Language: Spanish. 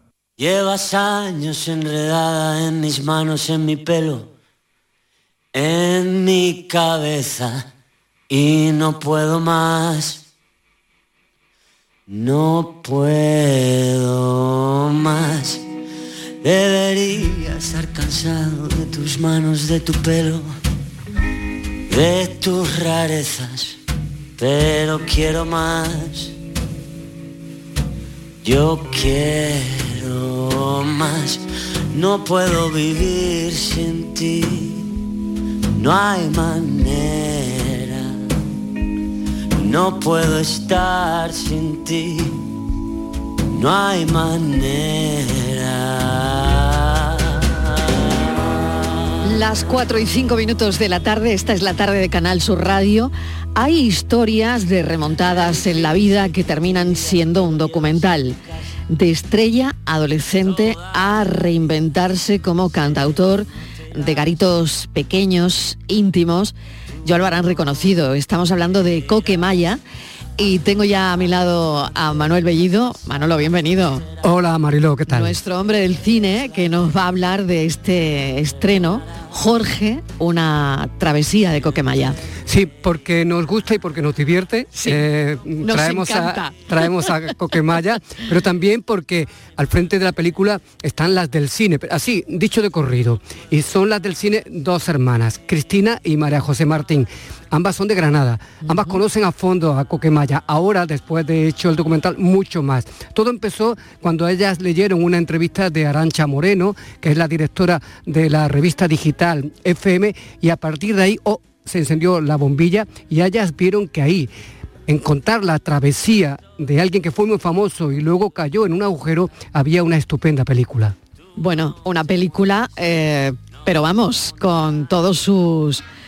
Llevas años enredada en mis manos, en mi pelo, en mi cabeza y no puedo más. No puedo más. Debería estar cansado de tus manos, de tu pelo, de tus rarezas pero quiero más. Yo quiero más. No puedo vivir sin ti. No hay manera. No puedo estar sin ti. No hay manera. Las 4 y 5 minutos de la tarde, esta es la tarde de Canal Sur Radio. Hay historias de remontadas en la vida que terminan siendo un documental. De estrella adolescente a reinventarse como cantautor de garitos pequeños, íntimos. Ya lo habrán reconocido. Estamos hablando de Coque Maya. Y tengo ya a mi lado a Manuel Bellido. Manolo, bienvenido. Hola Mariló, ¿qué tal? Nuestro hombre del cine que nos va a hablar de este estreno, Jorge, una travesía de Coquemaya. Sí, porque nos gusta y porque nos divierte. Eh, traemos, a, traemos a Coquemaya, pero también porque al frente de la película están las del cine, así, dicho de corrido. Y son las del cine dos hermanas, Cristina y María José Martín. Ambas son de Granada, ambas conocen a fondo a Coquemaya. Ahora, después de hecho el documental, mucho más. Todo empezó cuando ellas leyeron una entrevista de Arancha Moreno, que es la directora de la revista digital FM, y a partir de ahí oh, se encendió la bombilla y ellas vieron que ahí en contar la travesía de alguien que fue muy famoso y luego cayó en un agujero, había una estupenda película. Bueno, una película, eh, pero vamos, con todos sus